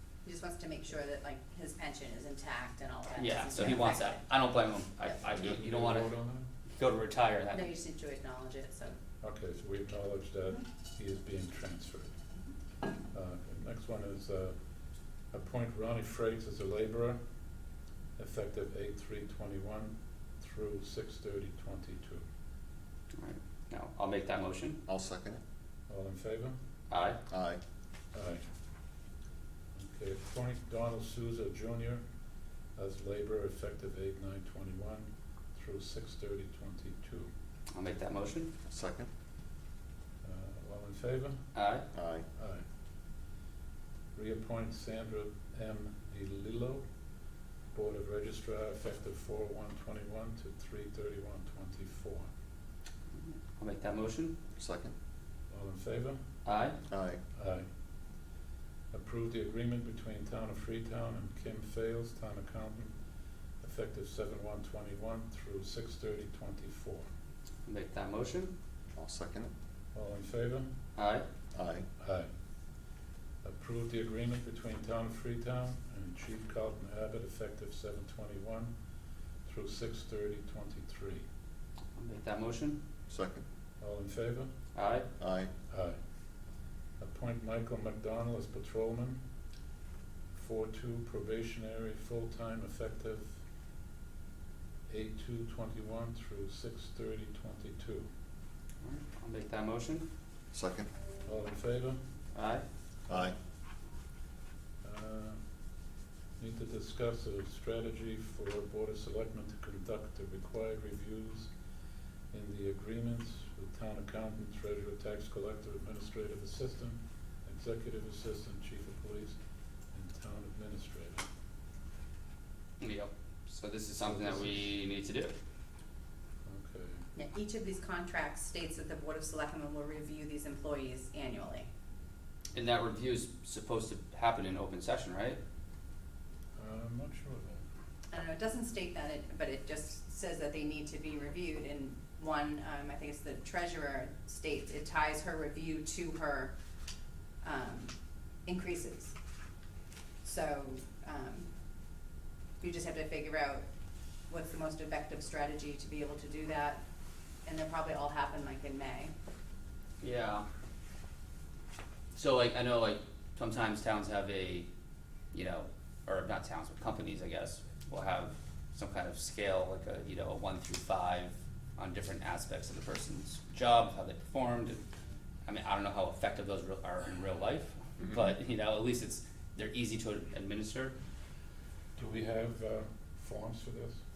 He just wants to make sure that like his pension is intact and all that. Yeah, doesn't so get he wants that. affected. I don't blame him. I, Yeah. I, Did you we don't wanna vote on that? go to retire and that. No, you just need to acknowledge it, so. Okay, so we acknowledge that he is being transferred. Uh, okay, Next one is uh, appoint Ronnie Frakes as a laborer, effective eight three twenty-one through six thirty twenty-two. Alright, now, I'll make that motion. I'll second it. All in favor? Aye. Aye. Aye. Okay, appoint Donald Souza Junior as laborer, effective eight nine twenty-one through six thirty twenty-two. I'll make that motion. Second? Uh, All in favor? Aye. Aye. Aye. Reappoint Sandra M. DeLillo, Board of Registrar, effective four one twenty-one to three thirty-one twenty-four. I'll make that motion. Second? All in favor? Aye. Aye. Aye. Approve the agreement between Town of Freetown and Kim Fales, Town Accountant, effective seven one twenty-one through six thirty twenty-four. I'll make that motion. I'll second it. All in favor? Aye. Aye. Aye. Approve the agreement between Town of Freetown and Chief Carlton Abbott effective seven twenty-one through six thirty twenty-three. I'll make that motion. Second? All in favor? Aye. Aye. Aye. Appoint Michael McDonald as patrolman, four-two probationary, full-time effective eight-two twenty-one through six thirty twenty-two. Alright, I'll make that motion. Second? All in favor? Aye. Aye. Uh, Need to discuss a strategy for Board of Selectmen to conduct the required reviews in the agreements with Town Accountant, Treasurer, Tax Collector, Administrative Assistant, Executive Assistant, Chief of Police, and Town Administrator. Yep, so this is something that This we need to do. Okay, Yeah, each of these contracts states that the Board of Selectmen will review these employees annually. And that review is supposed to happen in open session, right? uh, I'm not sure of that. I don't know, it doesn't state that, it- but it just says that they need to be reviewed, and one, um, I think it's the treasurer states, it ties her review to her, um, increases. So, um, you just have to figure out what's the most effective strategy to be able to do that, and they'll probably all happen like in May. Yeah. So like, I know like sometimes towns have a, you know, or not towns, but companies, I guess, will have some kind of scale, like a, you know, a one through five on different aspects of the person's job, how they performed. and- I mean, I don't know how effective those real- are in real life, but you know, at least it's, they're easy to administer. Do we have uh, forms for this?